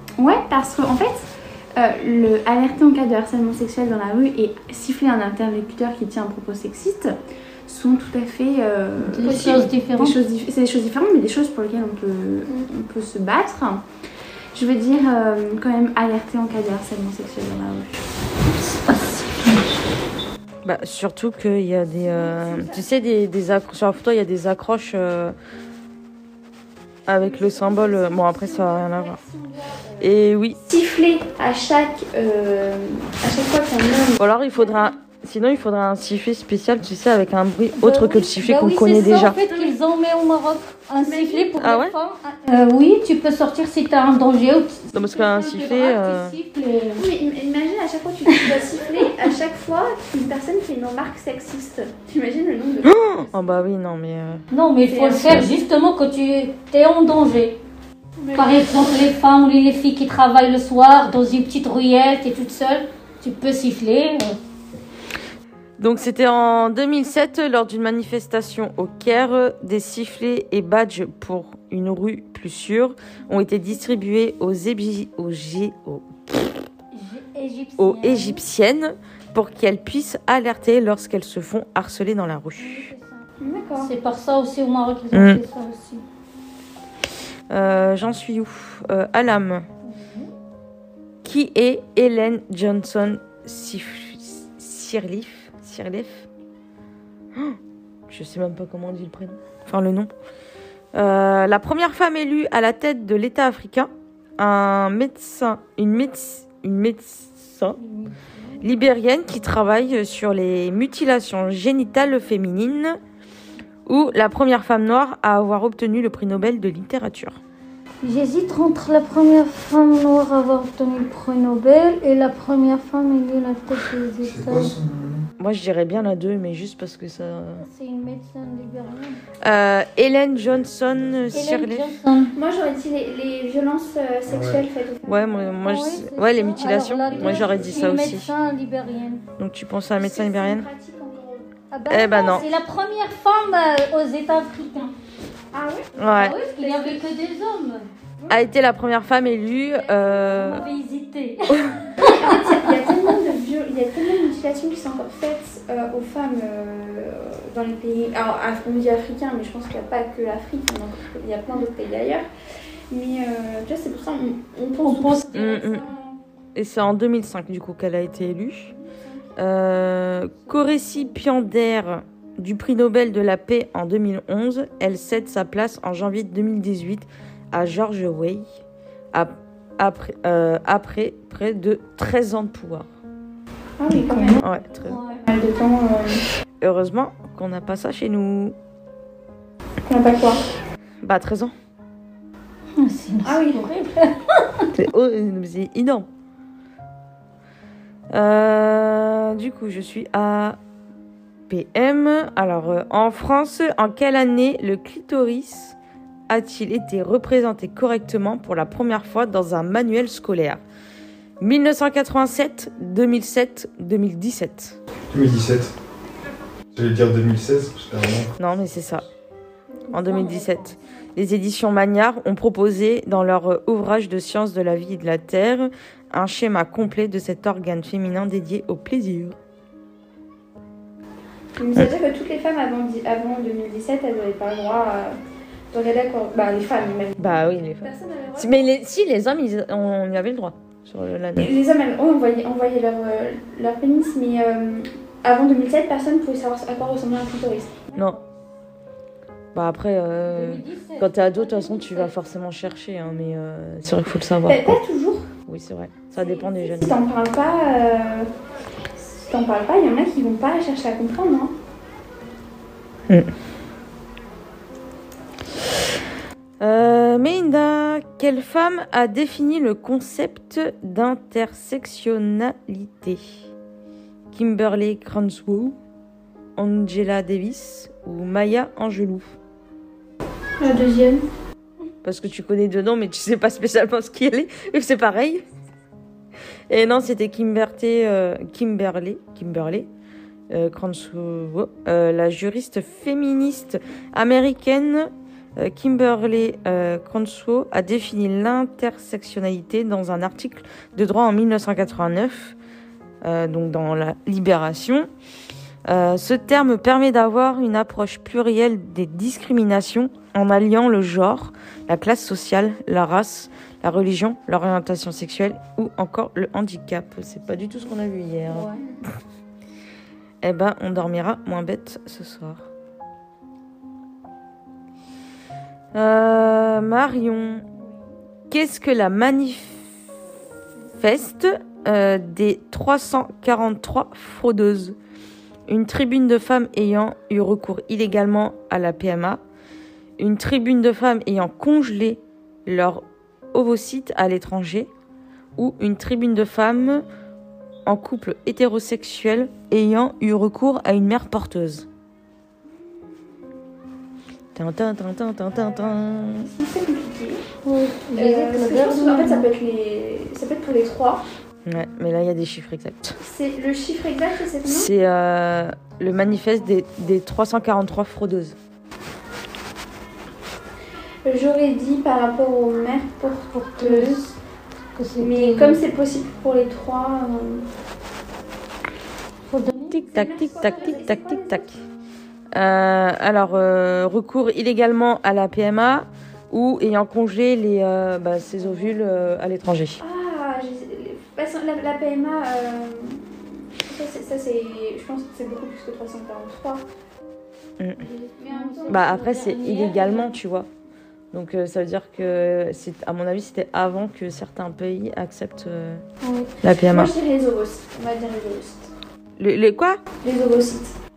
Ouais, parce qu'en fait, euh, le alerter en cas de harcèlement sexuel dans la rue et siffler un interlocuteur qui tient un propos sexiste sont tout à fait euh, Des choses différentes. Des choses dif- c'est des choses différentes, mais des choses pour lesquelles on peut, on peut se battre. Je veux dire, euh, quand même, alerter en cas de harcèlement sexuel dans la rue. Bah, surtout qu'il y a des. euh, tu sais, des, sur la photo, il y a des accroches. Avec le symbole. euh, Bon, après, ça n'a rien à voir. Et oui. Siffler à chaque, euh, à chaque fois qu'un homme. Ou alors, il faudra. Sinon, il faudra un sifflet spécial, tu sais, avec un bruit autre Bah que le sifflet bah qu'on oui, connaît ça, déjà. en fait, qu'ils ont mis au Maroc. Un sifflet pour Ah les ouais. Euh, oui, tu peux sortir si tu as un danger. ou Non, parce qu'un sifflet, euh, tu et- Oui, mais imagine à chaque fois tu dois siffler, à chaque fois qu'une personne fait une remarque sexiste. T'imagines le nombre de. Oh bah oui, non, mais. euh, Non, mais il faut le faire justement quand tu es en danger. Par exemple, les femmes ou les filles qui travaillent le soir dans une petite ruelle, tu es toute seule, tu peux siffler. Donc c'était en 2007 lors d'une manifestation au Caire, des sifflets et badges pour une rue plus sûre ont été distribués aux, Ébi- aux, Gé- aux- Égyptienne. aux égyptiennes pour qu'elles puissent alerter lorsqu'elles se font harceler dans la rue. D'accord. C'est par ça aussi au Maroc qu'ils ont Mm. fait ça aussi. Euh, J'en suis où? Euh, Alam. Qui est Helen Johnson Sif- Sirleaf Sirleaf Oh, Je sais même pas comment on dit le prénom. Enfin, le nom. Euh, la première femme élue à la tête de l'État africain, un médecin, une, méde- une médecin libérienne qui travaille sur les mutilations génitales féminines, ou la première femme noire à avoir obtenu le prix Nobel de littérature. J'hésite entre la première femme noire à avoir obtenu le prix Nobel et la première femme élue à la tête des États. Moi, je dirais bien la 2, mais juste parce que ça. C'est une médecin libérienne. Euh, Helen Johnson Hélène Sirleaf. Johnson. Moi j'aurais dit les, les violences euh, sexuelles faites aux femmes. Ouais, moi, moi, Ah je- ouais, les mutilations. Alors, Moi, j'aurais dit c'est ça une aussi. médecin libérienne. Donc, tu penses à un médecin libérienne. Ah bah Eh ben non. C'est la première femme euh, aux États africains. Ah ouais Ouais. Ah oui, parce qu'il n'y avait que des hommes. A été la première femme élue. euh, On avait hésité. En fait, il y, a- tellement de mutilations qui sont encore faites euh, aux femmes euh, dans les pays. Alors, on dit africains, mais je pense qu'il n'y a pas que l'Afrique, il y a plein d'autres pays ailleurs. Mais euh, tu vois, c'est pour ça on, on pense. On pense- Mm, mm. Et c'est en 2005, du coup, qu'elle a été élue. Euh, Co-récipiendaire du prix Nobel de la paix en 2011, elle cède sa place en janvier 2018 à George Way, après, euh, après près de 13 ans de pouvoir. Ah oui, quand même. Ouais, très- Ouais. Pas mal de temps. euh, Heureusement qu'on n'a pas ça chez nous. qu'on n'a pas quoi? Bah, 13 ans. C'est Ah oui. horrible. C'est oh, c'est énorme. Euh, du coup, je suis à PM. Alors, euh, en France, en quelle année le clitoris a-t-il été représenté correctement pour la première fois dans un manuel scolaire? 1987, 2007, 2017. 2017. J'allais dire 2016, parce que vraiment. Non, mais c'est ça. En 2017. Les éditions Magnard ont proposé dans leur ouvrage de sciences de la vie et de la terre un schéma complet de cet organe féminin dédié au plaisir. Mais ça veut dire que toutes les femmes avant, dix- avant 2017, elles n'avaient pas le droit quoi. Bah, les femmes, même. Bah oui, les femmes. Personne n'avait le droit. Si- Mais les- si, les hommes, ils, on y avait le droit sur l'année. Les hommes, elles ont envoyé, envoyé leur, euh, leur pénis, mais euh, avant 2007, personne ne pouvait savoir à quoi ressemblait un clitoris. Non. Bah après, euh, 2017. quand t'es ado, de toute façon, tu vas forcément chercher, hein, mais euh, c'est vrai qu'il faut le savoir. Pas, pas toujours. Oui, c'est vrai. Ça dépend des jeunes. Si t'en parles pas, si t'en parles pas, il y en a qui vont pas chercher à comprendre. Hein. Euh, quelle femme a défini le concept d'intersectionnalité? Kimberly Crenshaw, Angela Davis ou Maya Angelou? La deuxième. Parce que tu connais deux noms, mais tu sais pas spécialement ce qui est. Et c'est pareil. Et non, c'était Kimberly, euh, Kimberly, Kimberly euh, euh, la juriste féministe américaine Kimberly euh, Crenshaw a défini l'intersectionnalité dans un article de droit en 1989, euh, donc dans la Libération. Euh, ce terme permet d'avoir une approche plurielle des discriminations en alliant le genre, la classe sociale, la race, la religion, l'orientation sexuelle ou encore le handicap. C'est pas du tout ce qu'on a vu hier. Ouais. Eh ben, on dormira moins bête ce soir. Euh, Marion, qu'est-ce que la manifeste euh, des 343 fraudeuses? Une tribune de femmes ayant eu recours illégalement à la PMA, une tribune de femmes ayant congelé leur ovocytes à l'étranger, ou une tribune de femmes en couple hétérosexuel ayant eu recours à une mère porteuse. Tin, tin, tin, tin, tin, tin, tin. C'est compliqué. Oui. Euh, parce que je pense que, en fait, ça peut, être les... ça peut être pour les trois. Ouais, mais là, il y a des chiffres exacts. C'est le chiffre exact, c'est C'est euh, le manifeste des, des 343 fraudeuses. J'aurais dit par rapport aux mères porteuses. Que Mais comme c'est possible pour les trois. euh, faut donner. Tic tac, alors, euh, recours illégalement à la PMA ou ayant congelé les, euh, bah, ses ovules euh, à l'étranger. Ah, que la, la PMA, euh, ça, c'est, je pense que c'est beaucoup plus que 343. Mm. Mais en même temps, Bah après c'est illégalement, tu vois. Donc euh, ça veut dire que c'est à mon avis c'était avant que certains pays acceptent euh, Oui. la Moi, PMA. je dirais les ovocytes. On va dire les ovocytes. Les, les quoi? Les ovocytes.